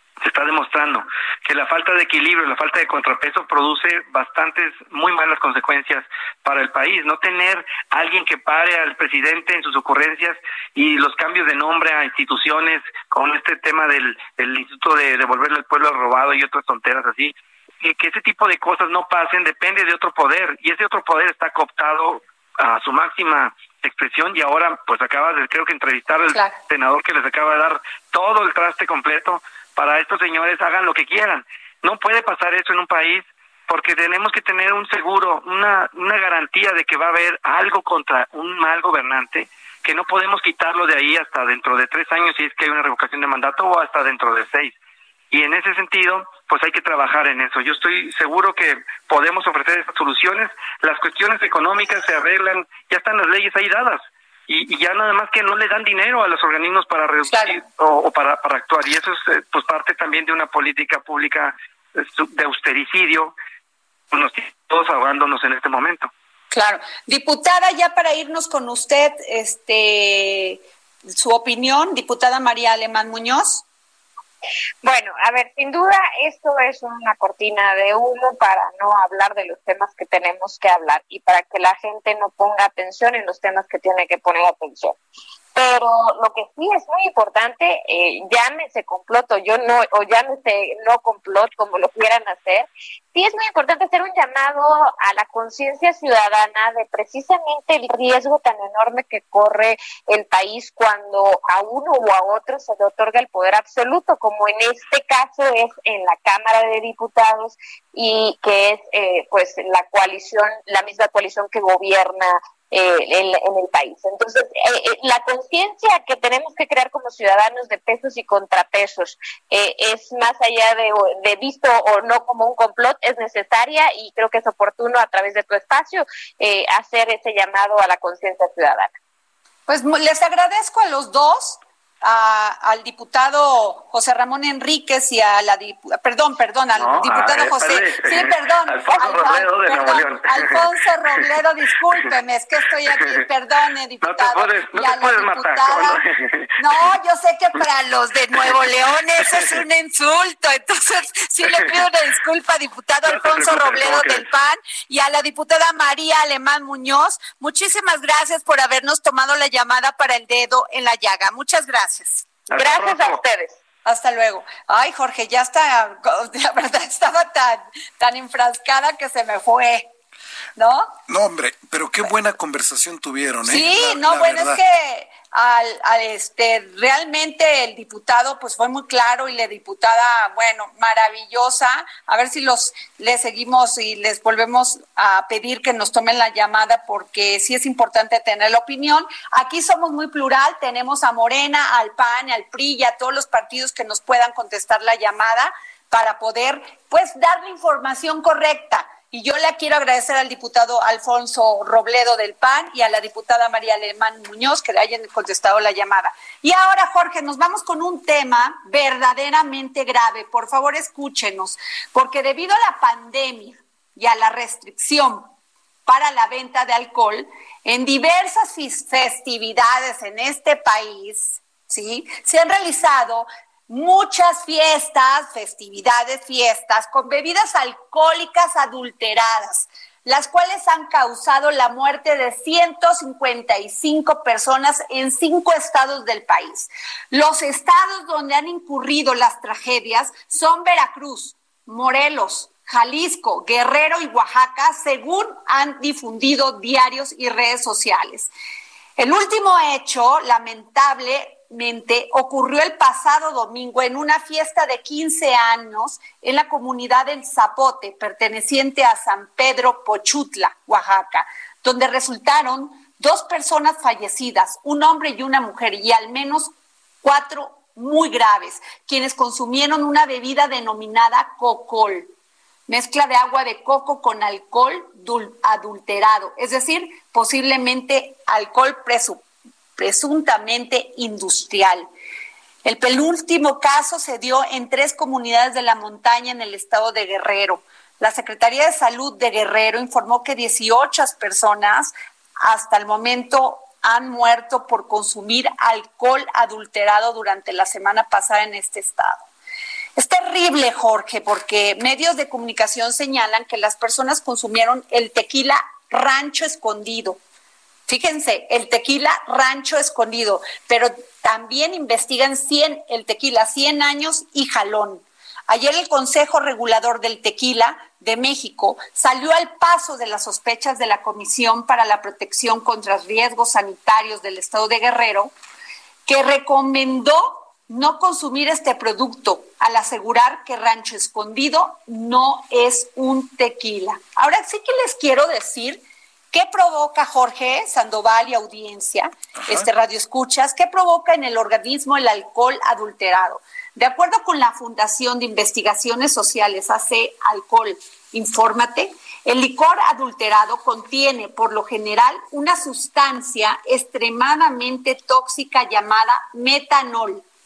se está demostrando que la falta de equilibrio, la falta de contrapeso produce bastantes, muy malas consecuencias para el país. No tener alguien que pare al presidente en sus ocurrencias y los cambios de nombre a instituciones con este tema del, del Instituto de Devolverle al Pueblo Robado y otras tonteras así, y que ese tipo de cosas no pasen depende de otro poder y ese otro poder está cooptado a su máxima expresión y ahora pues acaba de creo que entrevistar al senador que les acaba de dar todo el traste completo para estos señores hagan lo que quieran. No puede pasar eso en un país porque tenemos que tener un seguro, una, una garantía de que va a haber algo contra un mal gobernante, que no podemos quitarlo de ahí hasta dentro de tres años si es que hay una revocación de mandato o hasta dentro de seis. Y en ese sentido, pues hay que trabajar en eso. Yo estoy seguro que podemos ofrecer esas soluciones. Las cuestiones económicas se arreglan, ya están las leyes ahí dadas y, ya nada más que no le dan dinero a los organismos para reducir o, para, para actuar. Y eso es eh, pues parte también de una política pública eh, de austericidio, nos todos ahogándonos en este momento. Claro. Diputada, ya para irnos con usted, este su opinión, diputada María Alemán Muñoz. Bueno, a ver, sin duda esto es una cortina de humo para no hablar de los temas que tenemos que hablar y para que la gente no ponga atención en los temas que tiene que poner atención. Pero lo que sí es muy importante, eh, llámese comploto, yo no, o llámese no complot, como lo quieran hacer, sí es muy importante hacer un llamado a la conciencia ciudadana de precisamente el riesgo tan enorme que corre el país cuando a uno o a otro se le otorga el poder absoluto, como en este caso es en la Cámara de Diputados y que es eh, pues la coalición, la misma coalición que gobierna eh, en, el país. Entonces, eh, eh, la conciencia que tenemos que crear como ciudadanos de pesos y contrapesos es más allá de, de, visto o no como un complot, es necesaria y creo que es oportuno a través de tu espacio hacer ese llamado a la conciencia ciudadana. Pues les agradezco a los dos al diputado José Ramón Enríquez y a la perdón, perdón, al diputado José, sí, perdón, Alfonso Robledo de Nuevo León. Alfonso Robledo, discúlpeme, es que estoy aquí, perdone, diputado. No te puedes, no te puedes matar. No, yo sé que para los de Nuevo León eso es un insulto, entonces sí le pido una disculpa, diputado Alfonso Robledo del PAN y a la diputada María Alemán Muñoz, muchísimas gracias por habernos tomado la llamada para el dedo en la llaga. Muchas gracias. Gracias. a ustedes. Hasta luego. Ay, Jorge, ya está, la verdad estaba tan, tan enfrascada que se me fue. ¿No? No, hombre, pero qué buena conversación tuvieron, ¿eh? Sí, no, bueno, es que al, este realmente el diputado pues fue muy claro y la diputada bueno maravillosa. A ver si los le seguimos y les volvemos a pedir que nos tomen la llamada porque sí es importante tener la opinión. Aquí somos muy plural tenemos a Morena al PAN al PRI a todos los partidos que nos puedan contestar la llamada para poder pues dar la información correcta y yo le quiero agradecer al diputado Alfonso Robledo del PAN y a la diputada María Alemán Muñoz que le hayan contestado la llamada. Y ahora, Jorge, nos vamos con un tema verdaderamente grave. Por favor, escúchenos, porque debido a la pandemia y a la restricción para la venta de alcohol, en diversas festividades en este país, ¿sí? Se han realizado muchas fiestas, festividades, fiestas con bebidas alcohólicas adulteradas, las cuales han causado la muerte de 155 personas en cinco estados del país. Los estados donde han incurrido las tragedias son Veracruz, Morelos, Jalisco, Guerrero y Oaxaca, según han difundido diarios y redes sociales. El último hecho lamentable ocurrió el pasado domingo en una fiesta de 15 años en la comunidad del Zapote, perteneciente a San Pedro Pochutla, Oaxaca, donde resultaron dos personas fallecidas, un hombre y una mujer, y al menos cuatro muy graves, quienes consumieron una bebida denominada cocol, mezcla de agua de coco con alcohol adulterado, es decir, posiblemente alcohol preso presuntamente industrial. El penúltimo caso se dio en tres comunidades de la montaña en el estado de Guerrero. La Secretaría de Salud de Guerrero informó que 18 personas hasta el momento han muerto por consumir alcohol adulterado durante la semana pasada en este estado. Es terrible, Jorge, porque medios de comunicación señalan que las personas consumieron el tequila rancho escondido, Fíjense, el tequila rancho escondido, pero también investigan 100, el tequila 100 años y jalón. Ayer el Consejo Regulador del Tequila de México salió al paso de las sospechas de la Comisión para la Protección contra Riesgos Sanitarios del Estado de Guerrero, que recomendó no consumir este producto al asegurar que Rancho Escondido no es un tequila. Ahora sí que les quiero decir ¿Qué provoca, Jorge Sandoval y audiencia, este radio escuchas, qué provoca en el organismo el alcohol adulterado? De acuerdo con la Fundación de Investigaciones Sociales, hace Alcohol, infórmate, el licor adulterado contiene por lo general una sustancia extremadamente tóxica llamada metanol,